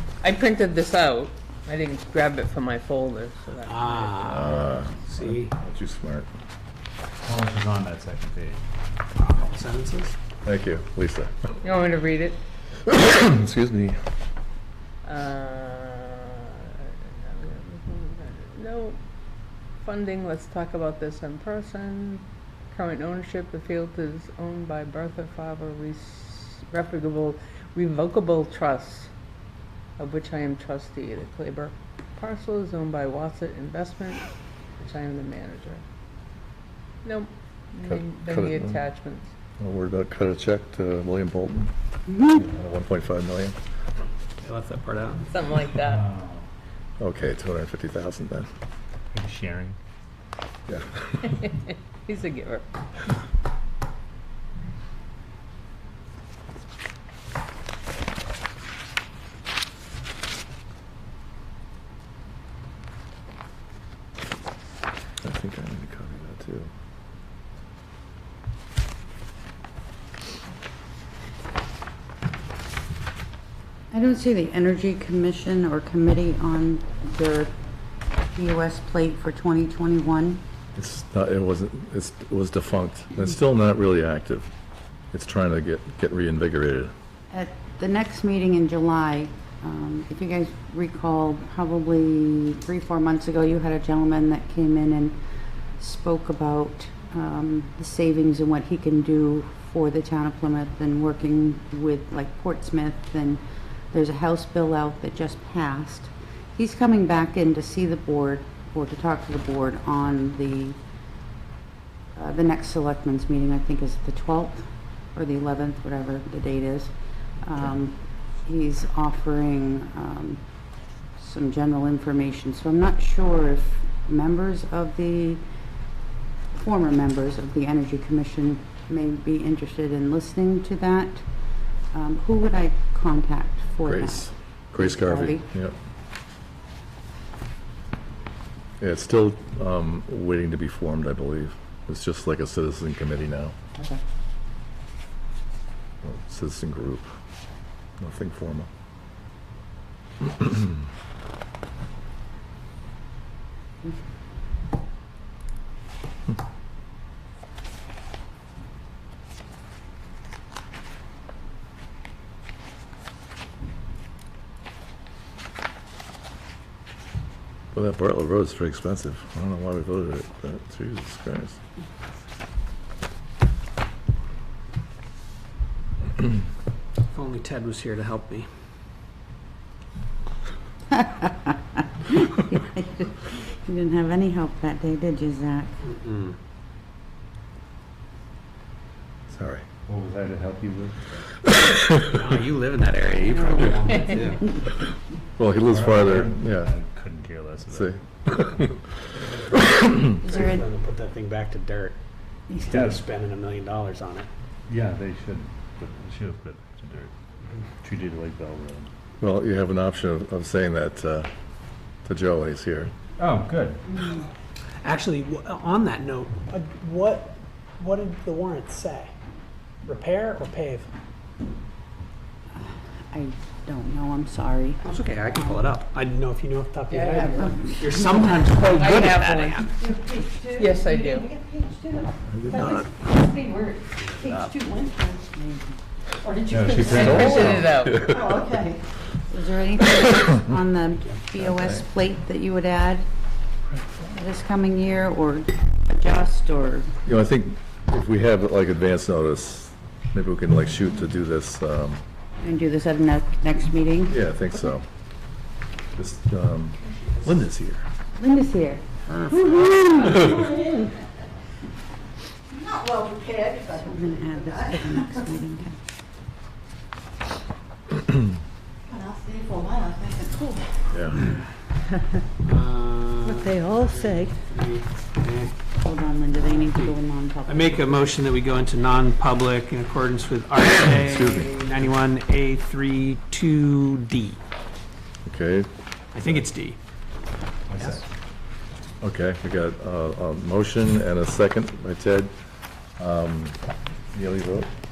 I printed this out. I didn't grab it from my folder, so that, Ah, Uh, see, too smart. How much is on that second page? couple sentences. Thank you, Lisa. you want me to read it? Excuse me. Uh, No, funding, let's talk about this in person. Current ownership, the field is owned by Bertha Faber Res- Reputable Revocable Trust, of which I am trustee. The Claver parcel is owned by Wassett Investment, which I am the manager. Nope, Cut- cut any it, no. attachments. I'll worry about cut a check to William Bolton. Mm-hmm. One point five million. I left that part out. Something like that. Oh, Okay, two hundred and fifty thousand then. are you sharing? Yeah. He's a giver. I think I need to copy that too. I don't see the Energy Commission or Committee on their US plate for 2021. It's not, it wasn't, it's, it was defunct. It's still not really active. It's trying to get, get reinvigorated. At the next meeting in July, um, if you guys recall, probably three, four months ago, you had a gentleman that came in and spoke about um, the savings and what he can do for the town of Plymouth and working with like Portsmouth. And there's a House bill out that just passed. He's coming back in to see the board or to talk to the board on the uh, the next selectmen's meeting, I think, is the 12th or the 11th, whatever the date is. Um, He's offering um, some general information, so I'm not sure if members of the, former members of the Energy Commission may be interested in listening to that. Um, Who would I contact for that? Grace, Grace Garvey, Garvey. yep. Yeah, it's still, um, waiting to be formed, I believe. It's just like a citizen committee now, Okay. or citizen group, nothing formal. Well, that Bartlett Road's very expensive. I don't know why we voted it, but Jesus Christ. If only Ted was here to help me. You didn't have any help that day, did you, Zach? Hmm. Sorry. What was I to help you with? Oh, you live in that area, you probably want it too. Well, he lives farther, yeah, I couldn't care less about see. it. Is Rather there a- than put that thing back to dirt, instead of spending a million dollars on it. Yeah, they should, but they should have put it to dirt. Treated it like Bell Road. Well, you have an option of, of saying that, uh, to Joe when he's here. Oh, good. Actually, w- on that note, uh, what, what did the warrant say? Repair or pave? I don't know, I'm sorry. That's okay, I can pull it up. I didn't know if you knew off the top of your Yeah, I head. have one. You're sometimes quite I good have at that, one. Ann. Yes, I do. They were, page two went first, maybe. Or did you? No, she I finish? printed printed it out. Oh, okay. Is there anything else on the BOS plate that you would add this coming year, or adjust, or You know, I think if we have like advance notice, maybe we can like shoot to do this, um, and do this at the ne- next meeting? yeah, I think so. Just, um, Linda's here. Linda's here. Not well prepared, but We're gonna add this to the next meeting. when I was there for a while, I was like, cool. Yeah. Uh, They all say. okay. Hold on, Linda, they need to go in non-public. I make a motion that we go into non-public in accordance with RSA 91A32D. Okay, I think it's D. Yes. okay, we got, uh, a motion and a second by Ted. Um, Neely vote?